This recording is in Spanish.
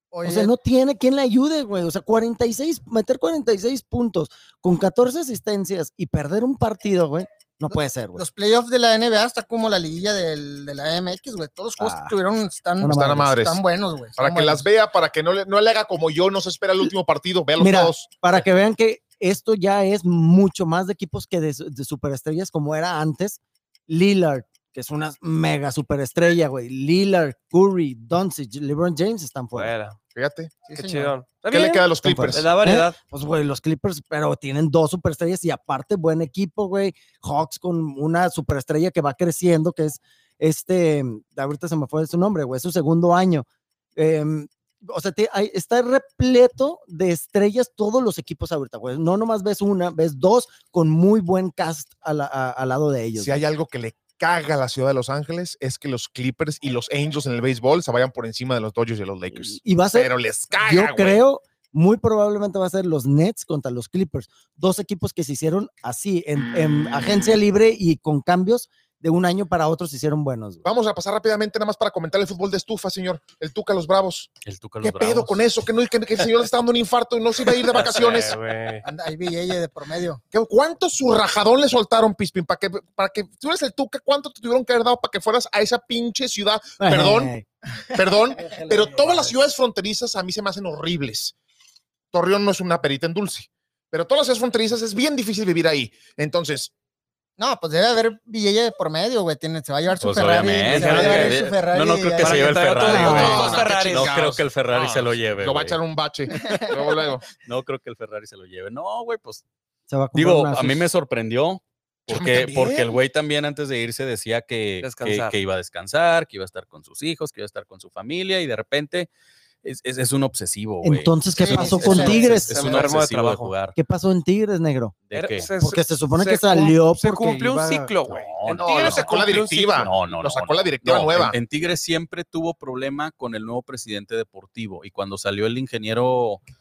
Oye, O sea, no tiene quien le ayude, güey. O sea, 46, meter 46 puntos con 14 asistencias y perder un partido, güey, no puede ser, güey. los playoffs de la NBA está como la liguilla del, de la MX, güey. Todos los juegos Ah, que tuvieron están, están a Están a madres. están buenos, güey. Para están que las buenos. vea, para que no le, no le haga como yo, no se espera el último partido, véalos Mira, todos. Para que vean que esto ya es mucho más de equipos que de, su- de superestrellas como era antes. Lillard, que es una mega superestrella, güey. Lillard, Curry, Doncic, LeBron James están fuera. Fuera, Fíjate, Sí, qué señor. chidón. Está ¿qué le bien, queda a los Están fuera. Clippers? Le da variedad. Pues, güey, los Clippers, pero tienen dos superestrellas y aparte buen equipo, güey. Hawks con una superestrella que va creciendo, que es este, ahorita se me fue su nombre, güey, es su segundo año. Em, o sea, te- hay- está repleto de estrellas todos los equipos ahorita, güey. No nomás ves una, ves dos con muy buen cast a la- a- al lado de ellos. Si hay algo que le caga a la ciudad de Los Ángeles, es que los Clippers y los Angels en el béisbol se vayan por encima de los Dodgers y los Lakers. y va a ser Pero les caga, Yo güey. creo, muy probablemente va a ser los Nets contra los Clippers. Dos equipos que se hicieron así, en, en agencia libre y con cambios de un año para otro se hicieron buenos. güey. Vamos a pasar rápidamente nada más para comentar el fútbol de estufa, señor. El Tuca los Bravos. El Tuca los ¿Qué pedo Bravos. con eso? Que, no, que, que el señor le está dando un infarto y no se iba a ir de vacaciones. Eh, güey. Anda, Hay billete de promedio. ¿Qué- ¿Cuánto su rajadón le soltaron, Pispin? Para que, para que tú eres el Tuca, ¿cuánto te tuvieron que haber dado para que fueras a esa pinche ciudad? Perdón. Ay, Perdón, pero todas las ciudades fronterizas a mí se me hacen horribles. Torreón no es una perita en dulce. Pero todas las ciudades fronterizas es bien difícil vivir ahí. Entonces, No, pues debe haber billete de por medio, güey. tiene- Se va a llevar su Pues Ferrari. obviamente. se va a llevar su Ferrari No, no creo que ahí. se lleve el Para que traiga Ferrari, todos güey. los No, dos Ferraris. No creo que el Ferrari No, se lo lleve. lo va a güey. echar un bache. Luego, luego. No creo que el Ferrari se lo lleve. No, güey, pues. se va a comprar Digo, una a mí Asus. me sorprendió. Yo a mí Porque, también. porque el güey también antes de irse decía que, que- que, Descansar. iba a descansar, que iba a estar con sus hijos, que iba a estar con su familia y de repente es, es- es un obsesivo, güey. Entonces, ¿qué Sí, pasó sí, con sí, sí, Tigres? Es, es un Enfermo de obsesivo de, trabajo. jugar. ¿Qué pasó en Tigres, negro? de Era- que- se- Porque se supone que pues, se cum- salió se porque cumplió iba- un ciclo, güey. No, En no, Tigres lo se sacó la cumplió un directiva. ciclo. no, no, no. Lo sacó no. la directiva No, nueva. En, en Tigres siempre tuvo problema con el nuevo presidente deportivo y cuando salió el ingeniero,